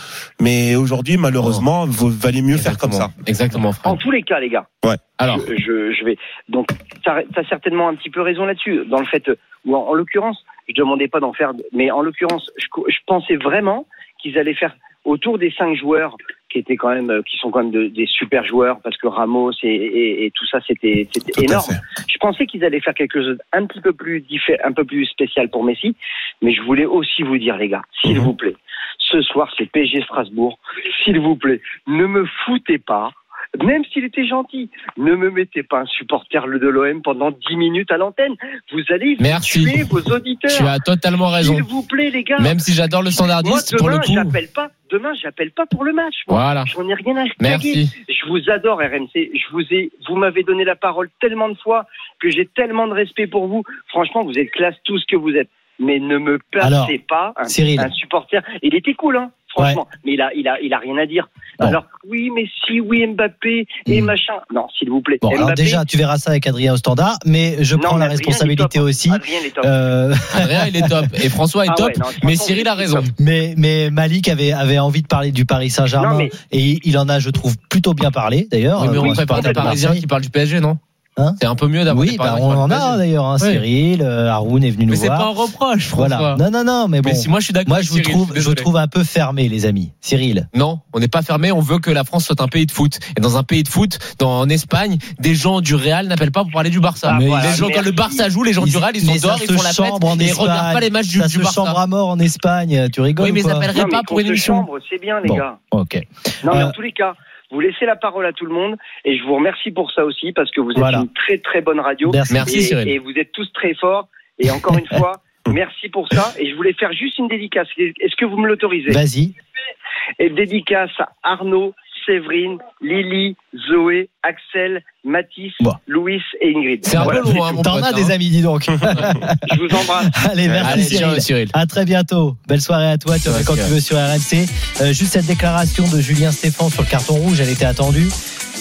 Mais aujourd'hui, malheureusement, il valait mieux faire comme ça. Exactement. En tous les cas, les gars. Alors, je, je, je vais. Donc, tu as, certainement un petit peu raison là-dessus, dans le fait euh, où, en, en l'occurrence, je demandais pas d'en faire, mais en l'occurrence, je, je pensais vraiment qu'ils allaient faire autour des cinq joueurs qui étaient quand même, euh, qui sont quand même de- des super joueurs, parce que Ramos et, et, et tout ça, c'était énorme. Je pensais qu'ils allaient faire quelque chose un petit peu plus un peu plus spécial pour Messi, mais je voulais aussi vous dire, les gars, s'il Mhm. vous plaît, ce soir c'est PSG Strasbourg, s'il vous plaît, ne me foutez pas. Même s'il était gentil, ne me mettez pas un supporter de l'OM pendant 10 minutes à l'antenne. Vous allez vous Merci. tuer vos auditeurs. tu as totalement raison. S'il vous plaît, les gars. Même si j'adore le Moi, standardiste, pour le demain, coup. j'appelle pas. Demain, j'appelle pas pour le match. moi. Voilà. J'en ai rien à. Merci. Je vous adore RMC. Je vous ai, vous m'avez donné la parole tellement de fois que j'ai tellement de respect pour vous. Franchement, vous êtes classe tout ce que vous êtes. Mais ne me placez Alors, pas un, Cyril. un supporter. Il était cool, hein, franchement. Mais il a, il a, il a rien à dire. Bon. Alors, oui, mais si, oui, Mbappé et Hmm. machin. Non, s'il vous plaît. Bon, alors déjà, tu verras ça avec Adrien au standard, mais je non, prends mais la Adrien, responsabilité aussi. Adrien, il est top. Euh, Adrien, il est top. Et François est Ah top. ouais, non, mais Cyril a raison. mais, mais Malik avait, avait envie de parler du Paris Saint-Germain mais- et il en a, je trouve, plutôt bien parlé d'ailleurs. Oui, mais euh, on un préfère des Parisiens qui parlent du PSG, non? Hein C'est un peu mieux d'avoir Oui, des bah, on en a d'ailleurs. Hein. Cyril, euh, Haroun est venu nous Mais c'est pas un voir. reproche, François. Voilà. Non, non, non, mais bon. Mais si moi je suis d'accord. Moi, je vous Cyril, trouve, je vous trouve un peu fermé, les amis. Cyril. Non, on n'est pas fermé. On veut que la France soit un pays de foot. Et dans un pays de foot, dans, en Espagne, des gens du Real n'appellent pas pour parler du Barça. Ah, Mais voilà, les gens, quand le Barça joue, les gens du Real, ils sont dehors, ils font la chambre en fête et ils regardent pas les matchs du, ça du se Barça. chambre à mort en Espagne. Tu rigoles Oui, mais ils quoi appelleraient Non, mais pas pour une chambre, c'est bien, les Bon, gars. ok. Non, mais Euh, en tous les cas, vous laissez la parole à tout le monde et je vous remercie pour ça aussi parce que vous êtes Voilà. une très très bonne radio. Merci. Merci, et, Cyril. et vous êtes tous très forts. Et encore une fois, merci pour ça. Et je voulais faire juste une dédicace. Est-ce que vous me l'autorisez? Vas-y. Et dédicace à Arnaud, Séverine, Lily, Zoé, Axel, Mathis, Bon. Louis et Ingrid. C'est un Voilà, peu loin, mon T'en as hein. des amis, dis donc. Je vous embrasse. Allez, merci Allez, Cyril. ciao, Cyril. À très bientôt. Belle soirée à toi. Tu reviens quand tu veux sur RMC. Euh, juste cette déclaration de Julien Stéphan sur le carton rouge, elle était attendue.